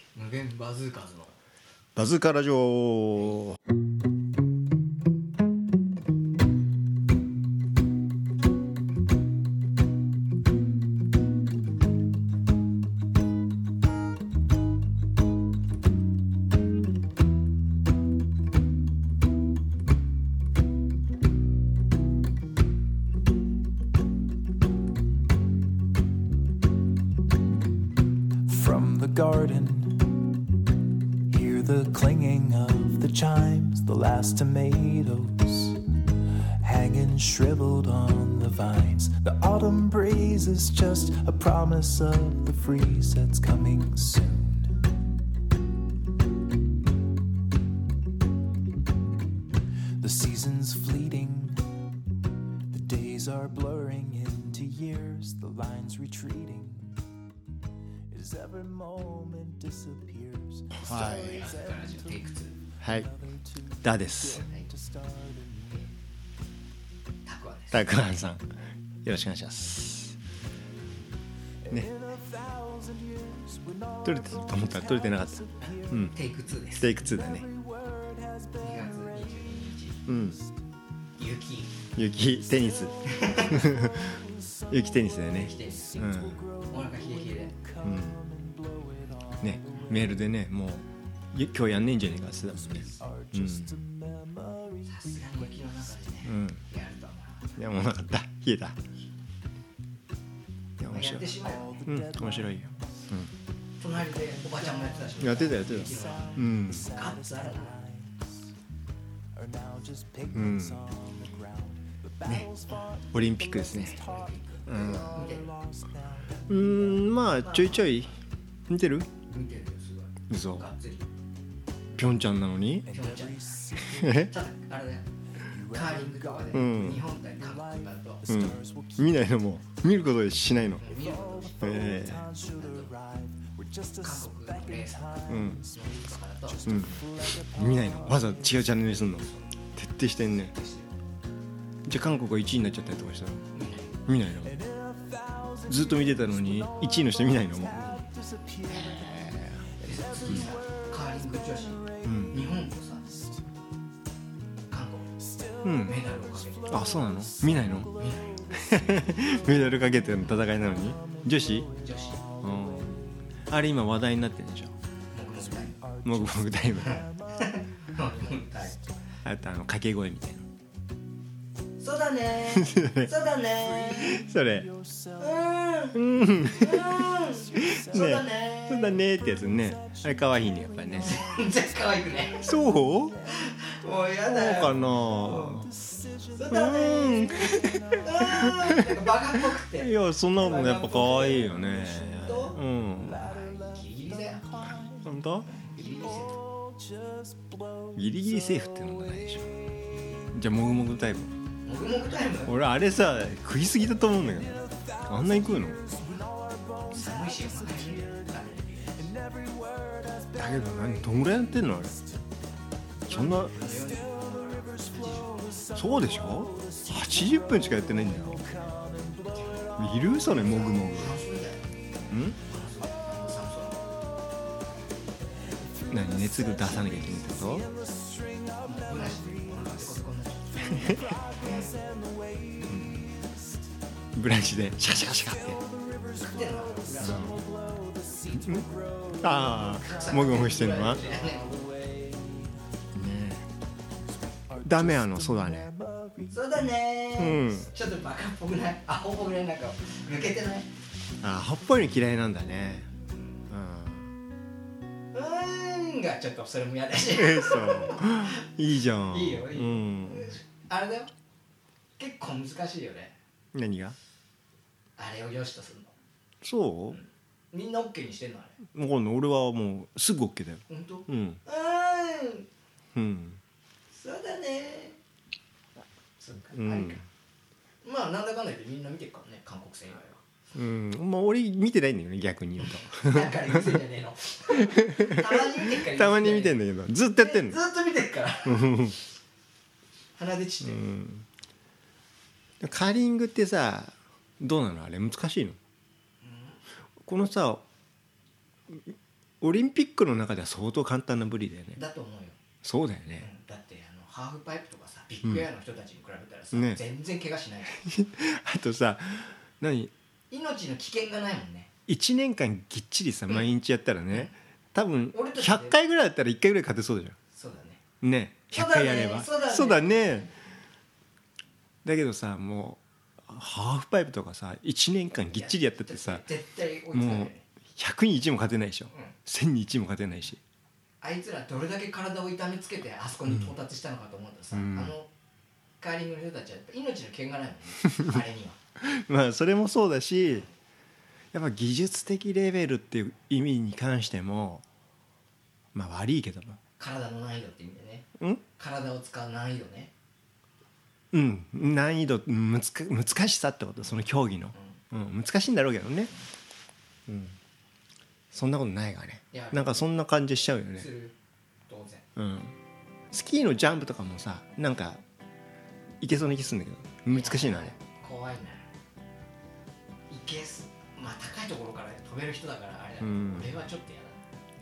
無限バズーカーズのバズーカラジオ from the garden. Hear the clanging of the chimes, the last tomatoes hanging shriveled on the vines. The autumn breeze is just a promise of the freeze that's coming soon. The season's fleeting, the days are blurring into years, the lines retreating. As every moment disappears, はいバズーカーラジオテイク2はいダですタクワですたくあんさんよろしくお願いしますね撮れてると思ったら撮れてなかったうんテイク2ですテ2イク2だね月22日うん雪雪テニス 雪テニスだよね来てですうん、お腹冷え冷えでうん、ねメールでねもうゆ今日やんねえんじゃねえかって言ってたもんねうんうさすがに雪の中でねやるとは思わなかっんいやもうなかった冷えたいや面たやっ白ていしまえばねうん面白いよ隣でおばちゃんもやってたしやってたやってた雪の中うんガッツあるな are now just pigments on the ground. The battles fought オリンピックですね taught 見てる lost now. うーんまあちょいちょい見てる見てるよすごい嘘がっつりピョンチャンなのにピョンちゃんえただあれだよカーリング側でうん日本対韓国だと、うもん見ないのもう見ることしないのう見ることしええ Time should arrive. We're just a 韓国の speck レー in ス time. うんの人とかだと、うん見ないのわざわざ違うチャンネルにすんの徹底してんねじゃあ韓国が1位になっちゃったりとかしたの見ない見ないのずっと見てたのに1位の人見ないのもう普通にさカーリング女子、ん日本とさ韓う国んメダルをかけてあそうなの見ないの メダルかけての戦いなのに女子女子うんあれ今話題になってるでしょも僕も大ぐもぐタイム僕も大あとあの掛け声みたいなそうだねーそうだねそれーうーんうんそうだねそうだねってやつねあれ可愛いねやっぱりねめっちゃ可愛くねそうそうもうやだかよなそうだねーなんかバカっぽくうんいてやそんなもんやっぱ可愛いよねうんギリギリだよ本当ギリギリだよギリギリセーフってのがないでしょじゃあもぐもぐタイムもぐもぐタイム俺あれさ食いすぎだと思うんだけどあんなに食うの寒いしお腹冷えるからねだけど何どんぐらいやってんのあれそんなそうでしょ80分しかやってないんだよいるそれもぐもぐ半袖だよん寒そう何熱ぐ出さなきゃいけないってこブラシでとブラシでお腹ペコペコになっちゃうシャカシャカシャカって食ってんのブラシああもぐもぐしてんのはねえダメあのそうだねそうだねうー、んちょっとバカっぽくないアホっぽくないなんか抜けてないああ葉っぱいの嫌いなんだねうんうーんがちょっとそれも嫌だ しえそういいじゃんいいよいいようん、あれだよ結構難しいよね何があれを良しとするのそみんな OK にしてんのあれう分かんない俺はもうすぐ OK だよほんとううんーんうんそうだねーそうか、うんあれかまあなんだかんだ言ってみんな見てるからね韓国戦以外うんまあ俺見てないんだよね逆に言うはだから言ってんじゃ ねえのたまに見てるからとたまに見てるんだけどずっとやってんのずっと見てるから鼻でちっうてるんカーリングってさどうなのあれ難しいのこのさオリンピックの中では相当簡単なブリだよねだと思うよ、そうだようねんだってあのハーフパイプとかさビッグエアの人たちに比べたらさ、ね全然怪我しないじあとさ何 ゃん命の危険がないもんね1年間ぎっちりさん毎日やったらね多分俺たち100回ぐらいだったら1回ぐらい勝てそうじゃそうだねんね100回やればそうだねそそううだだねだけどさもうハーフパイプとかさ1年間ぎっちりやっててさ絶対追いつかないもようね100に1も勝てないでしょうん1000に1も勝てないしあいつらどれだけ体を痛めつけてあそこに到達したのかと思うとさ、うんあのカーリングの人たちはやっぱ命の危険 がないもんねあれにはまあそれもそうだしやっぱ技術的レベルっていう意味に関してもまあ悪いけど体の難易度って意味でねもん体を使う難易度ね、うん難易度むつか難しさってことその競技の、うん、難しいんだろうけどね、うん、そんなことないがねいやなんかそんな感じしちゃうようん、ねす、る当然うん、スキーのジャンプとかもさなんかいけそうな気するんだけど難しいなあれ怖いないけすまあ高いところから飛べる人だからあれだけど、うん俺はちょっとや